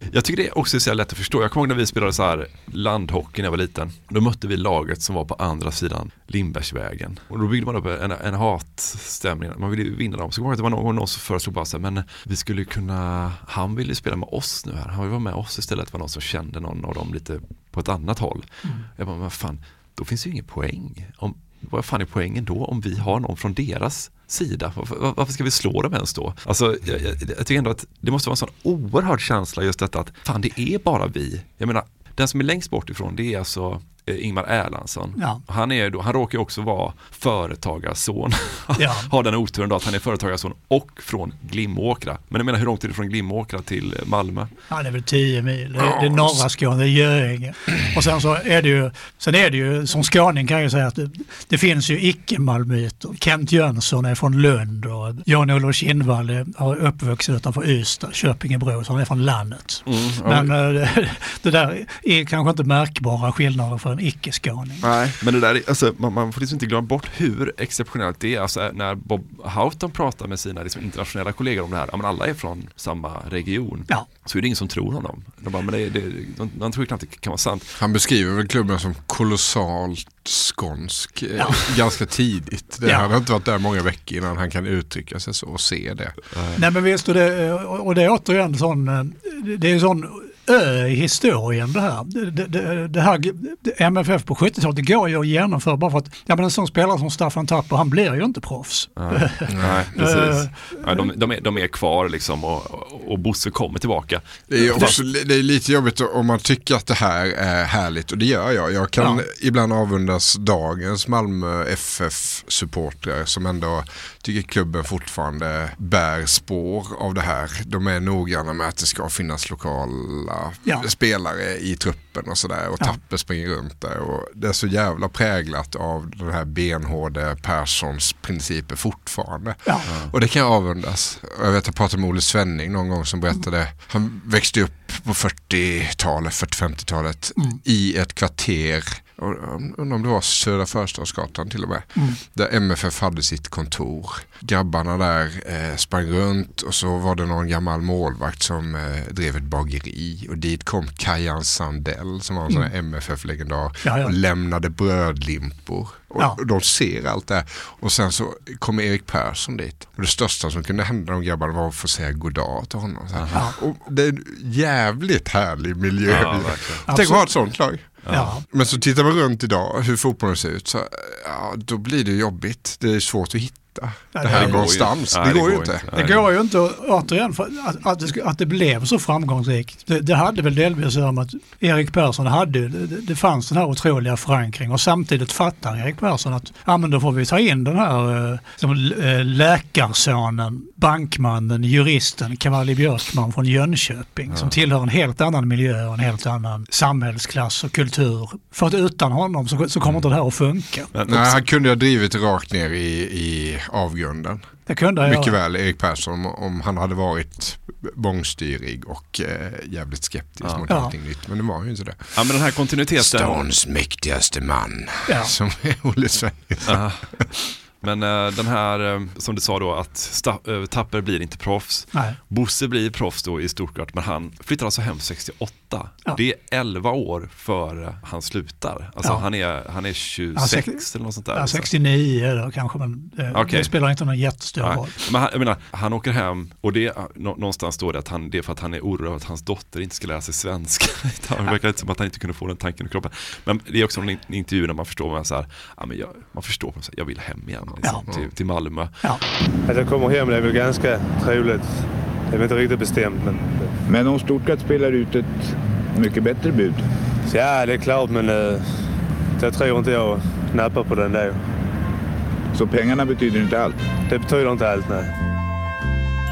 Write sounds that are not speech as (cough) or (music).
Jag tycker det också är så lätt att förstå. Jag kommer ihåg när vi spelade så här landhockey när jag var liten. Då mötte vi laget som var på andra sidan Lindbergsvägen. Och då byggde man upp en, en hatstämning. Man ville ju vinna dem. Så kommer jag ihåg att det var någon, någon som föreslog bara så här, men vi skulle kunna, han ville spela med oss nu här. Han vill vara med oss istället. Det var någon som kände någon av dem lite på ett annat håll. Mm. Jag bara, men fan, då finns ju ingen poäng. Om, vad fan är poängen då om vi har någon från deras sida? Varför, varför ska vi slå dem ens då? Alltså, jag, jag, jag tycker ändå att det måste vara en sån oerhörd känsla just detta att fan det är bara vi. Jag menar, den som är längst bort ifrån det är alltså Ingmar Erlandsson. Ja. Han, är då, han råkar också vara företagarson. Ja. (laughs) Har den oturen då att han är företagarson och från Glimåkra. Men jag menar hur långt är det från Glimåkra till eh, Malmö? Ja, det är väl 10 mil. Det är, det är norra Skåne, det är Göinge. Och sen så är det ju, sen är det ju, som skåning kan jag ju säga att det, det finns ju icke-malmöiter. Kent Jönsson är från Lund och Jan-Olof Kindvall är är uppvuxen utanför Ystad, Köpingebro, så han är från landet. Mm, Men eh, det, (laughs) det där är kanske inte märkbara skillnader för en icke-skåning. Nej, men det där, är- alltså, man, man får liksom inte glömma bort hur exceptionellt det är. Alltså, när Bob Houghton pratar med sina liksom, internationella kollegor om det här, ja, men alla är från samma region, Ja. så är det ingen som tror honom. De, bara, men det, det, de, de tror knappt det kan vara sant. Han beskriver väl klubben som kolossalt skånsk eh, Ja. (laughs) ganska tidigt. Det Ja. Han har inte varit där många veckor innan han kan uttrycka sig så och se det. Nej men visst, och det, och det är återigen sån, eh, det är en sån ö i historien det här. Det, det, det, här MFF på 70-talet, det går ju att genomföra bara för att ja, men en sån spelare som Staffan Tapper, han blir ju inte proffs. Nej, Nej precis. (laughs) Eh, Ja, de, de, är, de är kvar liksom och, och, Bosse kommer tillbaka. Det är, också, det är lite jobbigt om man tycker att det här är härligt och det gör jag. Jag kan Ja. ibland avundas dagens Malmö FF-supportrar som ändå tycker klubben fortfarande bär spår av det här. De är noggranna med att det ska finnas lokala Ja. spelare i truppen och sådär och Ja. Tapper springer runt där. Och det är så jävla präglat av den här benhårde Perssons principer fortfarande. Ja. Och det kan jag avundas. Jag vet jag pratade med Olle Svenning någon gång som berättade, han växte upp på 40-talet, 40-50-talet Mm. i ett kvarter, undrar om det var Södra Förstadsgatan till och med, Mm. där MFF hade sitt kontor. Grabbarna där eh, sprang runt och så var det någon gammal målvakt som eh, drev ett bageri och dit kom Kajan Sandell som var en sån här Mm. MFF-legendar Ja, ja. och lämnade brödlimpor. Och, Ja. och de ser allt det här. Och sen så kommer Erik Persson dit. Och det största som kunde hända de grabbarna var att få säga goddag till honom. Så här. Och det är en jävligt härlig miljö. Ja. Tänk att ha ett sånt lag. Ja. Men så tittar man runt idag hur fotbollen ser ut så ja, då blir det jobbigt. Det är svårt att hitta det här någonstans. Det, går ju inte. Det går ju inte, återigen, för att, att, det, att det blev så framgångsrikt. Det, det hade väl delvis om att Erik Persson hade, det, det fanns den här otroliga förankring och samtidigt fattar Erik Persson att ja, men då får vi ta in den här som läkarsonen, bankmannen, juristen Cavalli Björkman från Jönköping ja. som tillhör en helt annan miljö och en helt annan samhällsklass och kultur. För att utan honom så, så kommer inte det här att funka. Men, Nej, han kunde ha drivit rakt ner i, i avgrunden. Det kunde Mycket jag. väl Erik Persson om han hade varit bångstyrig och eh, jävligt skeptisk ja. mot ja. allting nytt. Men det var ju inte det. Ja, men den här kontinuiteten. Stans mäktigaste man. Ja. Som är (laughs) Olle Svenningsson. Men uh, den här, uh, som du sa då, att uh, Tapper blir inte proffs. Nej. Bosse blir proffs då i Stuttgart, men han flyttar alltså hem 68. Ja. Det är 11 år före han slutar. Alltså ja. han, är, han är 26 ja, eller något sånt där. Ja, 69 då kanske, men okay. det spelar inte någon jättestor roll. Men han, jag menar, han åker hem och det, någonstans står det att han, det är för att han är orolig att hans dotter inte ska lära sig svenska. (laughs) det verkar inte som att han inte kunde få den tanken i kroppen. Men det är också en intervju när man förstår, man, så här, ja, men jag, man förstår, jag vill hem igen liksom, ja. till, till Malmö. Ja. Att jag kommer hem det är väl ganska troligt. Det är väl inte riktigt bestämt. Men, men om Stuttgart spelar ut ett mycket bättre bud? Ja, det är klart, men uh, jag tror inte jag nappar på den där. Så pengarna betyder inte allt? Det betyder inte allt, nej